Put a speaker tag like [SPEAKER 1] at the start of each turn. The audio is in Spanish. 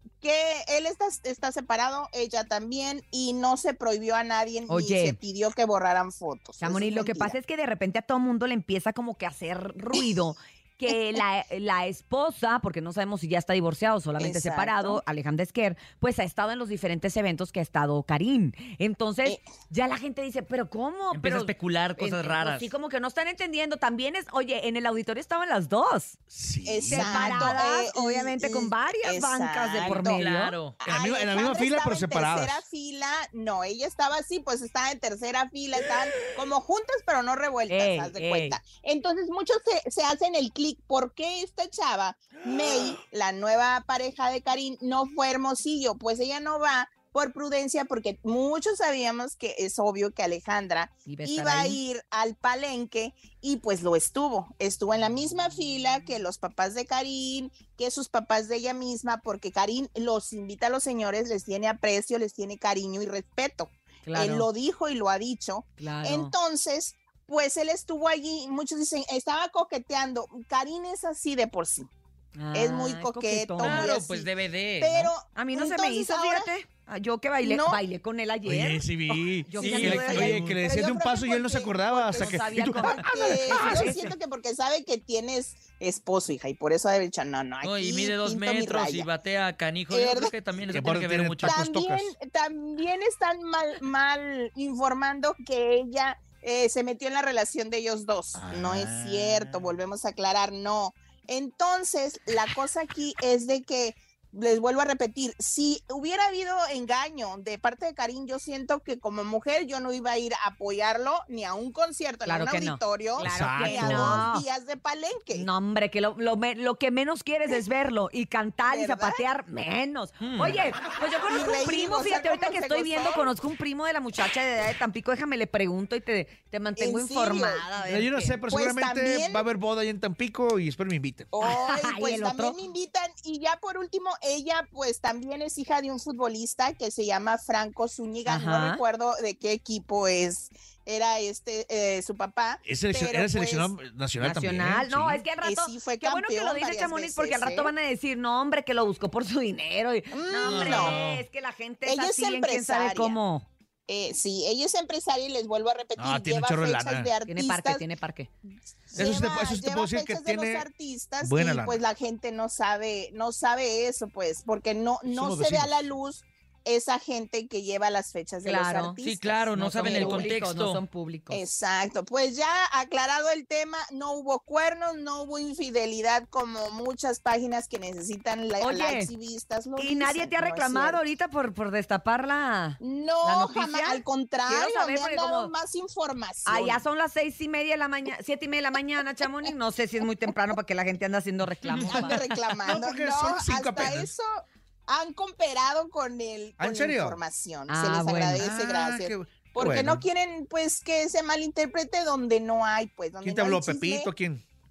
[SPEAKER 1] que él está, está separado, ella también, y no se prohibió a nadie
[SPEAKER 2] Oye.
[SPEAKER 1] ni se pidió que borraran fotos.
[SPEAKER 2] Chamonix, lo que pasa es que de repente a todo mundo le empieza como que a hacer ruido. Que la, la esposa, porque no sabemos si ya está divorciado, solamente
[SPEAKER 1] Exacto.
[SPEAKER 2] separado, Alejandra Esquer, pues ha estado en los diferentes eventos que ha estado Karim. Entonces,
[SPEAKER 1] Eh.
[SPEAKER 2] ya la gente dice, ¿pero cómo?
[SPEAKER 3] Empieza
[SPEAKER 2] pero,
[SPEAKER 3] a especular cosas
[SPEAKER 2] en- en-
[SPEAKER 3] raras.
[SPEAKER 2] Sí, como que no están entendiendo. También es, oye, en el auditorio estaban las dos.
[SPEAKER 4] Sí.
[SPEAKER 1] Exacto.
[SPEAKER 2] Separadas,
[SPEAKER 1] eh,
[SPEAKER 2] obviamente,
[SPEAKER 1] y-
[SPEAKER 2] con varias
[SPEAKER 1] exacto.
[SPEAKER 2] bancas de por medio.
[SPEAKER 3] Claro.
[SPEAKER 4] En la misma- en la misma
[SPEAKER 1] Alejandra
[SPEAKER 4] fila,
[SPEAKER 1] estaba
[SPEAKER 4] pero
[SPEAKER 1] en
[SPEAKER 4] separadas.
[SPEAKER 1] tercera fila, no, ella estaba así, pues estaba en tercera fila, estaban como juntas, pero no revueltas,
[SPEAKER 2] Ey,
[SPEAKER 1] haz de
[SPEAKER 2] ey.
[SPEAKER 1] cuenta. Entonces, muchos se, se hacen el clic, ¿por qué esta chava, May, la nueva pareja de Karim, no fue a Hermosillo? Pues ella no va por prudencia, porque muchos sabíamos que es obvio que Alejandra
[SPEAKER 2] Iba a estar
[SPEAKER 1] iba a
[SPEAKER 2] ahí.
[SPEAKER 1] ir al palenque y pues lo estuvo. Estuvo en la misma fila que los papás de Karim, que sus papás de ella misma, porque Karim los invita a los señores, les tiene aprecio, les tiene cariño y respeto.
[SPEAKER 2] Claro,
[SPEAKER 1] Él lo dijo y lo ha dicho.
[SPEAKER 2] claro.
[SPEAKER 1] Entonces, pues él estuvo allí, muchos dicen, estaba coqueteando. Karim es así de por sí, es muy
[SPEAKER 2] Ay,
[SPEAKER 1] coqueto,
[SPEAKER 2] coquetón.
[SPEAKER 1] muy
[SPEAKER 3] Claro,
[SPEAKER 1] así.
[SPEAKER 3] pues DVD.
[SPEAKER 1] pero...
[SPEAKER 2] A mí no se me
[SPEAKER 1] entonces
[SPEAKER 2] hizo,
[SPEAKER 1] ahora-
[SPEAKER 2] fíjate. Ah, Yo que bailé,
[SPEAKER 1] No.
[SPEAKER 2] bailé con él ayer.
[SPEAKER 4] Oye, sí vi.
[SPEAKER 2] Yo
[SPEAKER 4] Sí,
[SPEAKER 2] me
[SPEAKER 4] que le-
[SPEAKER 2] acuerdo.
[SPEAKER 4] oye, que le decías
[SPEAKER 1] Pero
[SPEAKER 4] de
[SPEAKER 1] yo
[SPEAKER 4] un
[SPEAKER 1] creo
[SPEAKER 4] paso
[SPEAKER 1] que
[SPEAKER 4] y él no se
[SPEAKER 1] porque-
[SPEAKER 4] acordaba
[SPEAKER 1] porque
[SPEAKER 4] hasta
[SPEAKER 2] no
[SPEAKER 4] que.
[SPEAKER 2] sabía
[SPEAKER 4] y tú,
[SPEAKER 2] cómo-
[SPEAKER 4] ¡ah!
[SPEAKER 1] Porque yo
[SPEAKER 2] sí, sí.
[SPEAKER 1] siento que porque sabe que tienes esposo, hija, y por eso ha de haber dicho, no, no, aquí
[SPEAKER 3] No, y mide dos
[SPEAKER 1] pinto mi
[SPEAKER 3] metros y
[SPEAKER 1] raya".
[SPEAKER 3] batea canijo.
[SPEAKER 1] De
[SPEAKER 3] Yo creo
[SPEAKER 1] verdad.
[SPEAKER 3] que también
[SPEAKER 4] Que
[SPEAKER 3] eso tiene
[SPEAKER 4] aparte
[SPEAKER 3] que ver
[SPEAKER 4] tiene
[SPEAKER 3] mucho.
[SPEAKER 4] tacos
[SPEAKER 1] También,
[SPEAKER 4] tocas.
[SPEAKER 1] también están mal, mal informando que ella eh, se metió en la relación de ellos dos. No es cierto,
[SPEAKER 4] Ah.
[SPEAKER 1] volvemos a aclarar, no. Entonces, la cosa aquí es de que, les vuelvo a repetir, si hubiera habido engaño de parte de Karim, yo siento que como mujer yo no iba a ir a apoyarlo ni a un concierto,
[SPEAKER 2] Claro
[SPEAKER 1] ni a
[SPEAKER 2] que
[SPEAKER 1] un
[SPEAKER 2] no.
[SPEAKER 1] auditorio,
[SPEAKER 2] Claro que
[SPEAKER 1] ni a
[SPEAKER 4] Exacto.
[SPEAKER 1] dos
[SPEAKER 2] no.
[SPEAKER 1] días de palenque.
[SPEAKER 2] No, hombre, que lo, lo me- lo que menos quieres es verlo y cantar y
[SPEAKER 1] ¿Verdad?
[SPEAKER 2] zapatear menos.
[SPEAKER 4] Hmm.
[SPEAKER 3] Mm.
[SPEAKER 2] Oye, pues yo conozco
[SPEAKER 1] reír,
[SPEAKER 2] un primo,
[SPEAKER 1] o sea,
[SPEAKER 2] fíjate, ahorita
[SPEAKER 1] ¿cómo
[SPEAKER 2] que
[SPEAKER 1] se
[SPEAKER 2] estoy viendo,
[SPEAKER 1] gozaron?
[SPEAKER 2] conozco un primo de la muchacha de edad de Tampico, déjame le pregunto y te, te mantengo
[SPEAKER 1] ¿En serio?
[SPEAKER 2] informada. a ver
[SPEAKER 4] Yo no
[SPEAKER 2] qué.
[SPEAKER 4] sé, pero
[SPEAKER 1] Pues
[SPEAKER 4] seguramente
[SPEAKER 1] también-
[SPEAKER 4] va a haber boda ahí en Tampico y espero me inviten.
[SPEAKER 1] Ay,
[SPEAKER 2] Ay,
[SPEAKER 1] pues
[SPEAKER 2] el
[SPEAKER 1] también
[SPEAKER 2] otro.
[SPEAKER 1] me invitan. Y ya por último, ella pues también es hija de un futbolista que se llama Franco Zúñiga.
[SPEAKER 2] Ajá.
[SPEAKER 1] No recuerdo de qué equipo es. Era este eh, su papá.
[SPEAKER 4] Es seleccion-
[SPEAKER 1] Pero,
[SPEAKER 4] era
[SPEAKER 1] pues,
[SPEAKER 4] seleccionado nacional, también. ¿eh?
[SPEAKER 2] Nacional. No,
[SPEAKER 4] sí.
[SPEAKER 2] es que al
[SPEAKER 1] que
[SPEAKER 2] rato.
[SPEAKER 1] sí fue
[SPEAKER 2] Qué bueno que
[SPEAKER 1] campeón
[SPEAKER 2] lo dice
[SPEAKER 1] varias
[SPEAKER 2] Chamonix, porque al
[SPEAKER 1] veces,
[SPEAKER 2] rato
[SPEAKER 1] ¿eh?
[SPEAKER 2] van a decir, no, hombre, que lo buscó por su dinero. y, no,
[SPEAKER 1] Mm,
[SPEAKER 2] hombre,
[SPEAKER 1] no.
[SPEAKER 2] es que la gente es
[SPEAKER 1] Ella es
[SPEAKER 2] así bien, quién sabe
[SPEAKER 1] empresaria.
[SPEAKER 2] cómo.
[SPEAKER 1] Eh, sí, ella es empresaria y les vuelvo a repetir,
[SPEAKER 4] Ah, tiene un
[SPEAKER 1] lleva
[SPEAKER 4] chorro de
[SPEAKER 1] fechas
[SPEAKER 4] lana.
[SPEAKER 1] de artistas.
[SPEAKER 2] Tiene parque, tiene parque.
[SPEAKER 4] Eso sí te-
[SPEAKER 1] lleva-
[SPEAKER 4] eso sí te
[SPEAKER 1] lleva
[SPEAKER 4] puedo decir que
[SPEAKER 1] fechas de los
[SPEAKER 4] tiene
[SPEAKER 1] artistas
[SPEAKER 4] buena
[SPEAKER 1] y
[SPEAKER 4] lana.
[SPEAKER 1] pues la gente no sabe, no sabe eso, pues, porque no, no
[SPEAKER 4] Somos
[SPEAKER 1] se ve a
[SPEAKER 4] vecinos.
[SPEAKER 1] la luz esa gente que lleva las fechas de
[SPEAKER 2] Claro.
[SPEAKER 1] los
[SPEAKER 2] Sí,
[SPEAKER 1] artistas.
[SPEAKER 3] Sí, claro, no,
[SPEAKER 2] son
[SPEAKER 3] saben el
[SPEAKER 2] públicos,
[SPEAKER 3] contexto.
[SPEAKER 2] No son públicos.
[SPEAKER 1] Exacto, pues ya aclarado el tema, no hubo cuernos, no hubo infidelidad como muchas páginas que necesitan la,
[SPEAKER 2] Oye,
[SPEAKER 1] likes y vistas. lo
[SPEAKER 2] Y nadie
[SPEAKER 1] dicen,
[SPEAKER 2] te ha
[SPEAKER 1] no es
[SPEAKER 2] reclamado
[SPEAKER 1] cierto.
[SPEAKER 2] ahorita por, por destaparla. la
[SPEAKER 1] No,
[SPEAKER 2] noticia.
[SPEAKER 1] jamás, al contrario,
[SPEAKER 2] Quiero saber
[SPEAKER 1] me han
[SPEAKER 2] porque
[SPEAKER 1] dado
[SPEAKER 2] como-
[SPEAKER 1] más información.
[SPEAKER 2] Ah, ya son las seis y media de la mañana, siete y media de la mañana, Chamonix. No sé si es muy temprano para que la gente anda haciendo reclamos.
[SPEAKER 1] Ando reclamando.
[SPEAKER 4] No,
[SPEAKER 1] No,
[SPEAKER 4] porque son cinco
[SPEAKER 1] hasta
[SPEAKER 4] apenas.
[SPEAKER 1] eso han cooperado con el
[SPEAKER 4] ¿Ah, en
[SPEAKER 1] con la
[SPEAKER 4] serio?
[SPEAKER 1] información. Se
[SPEAKER 2] Ah,
[SPEAKER 1] les
[SPEAKER 2] bueno.
[SPEAKER 1] agradece,
[SPEAKER 4] Ah,
[SPEAKER 1] gracias.
[SPEAKER 4] qué bu- qué
[SPEAKER 1] Porque
[SPEAKER 4] bueno.
[SPEAKER 1] no quieren pues que se malinterprete donde no hay, pues donde
[SPEAKER 4] ¿Quién te
[SPEAKER 1] no hay
[SPEAKER 4] habló,
[SPEAKER 1] chisme.
[SPEAKER 4] Pepito? Ah, ¿Quién?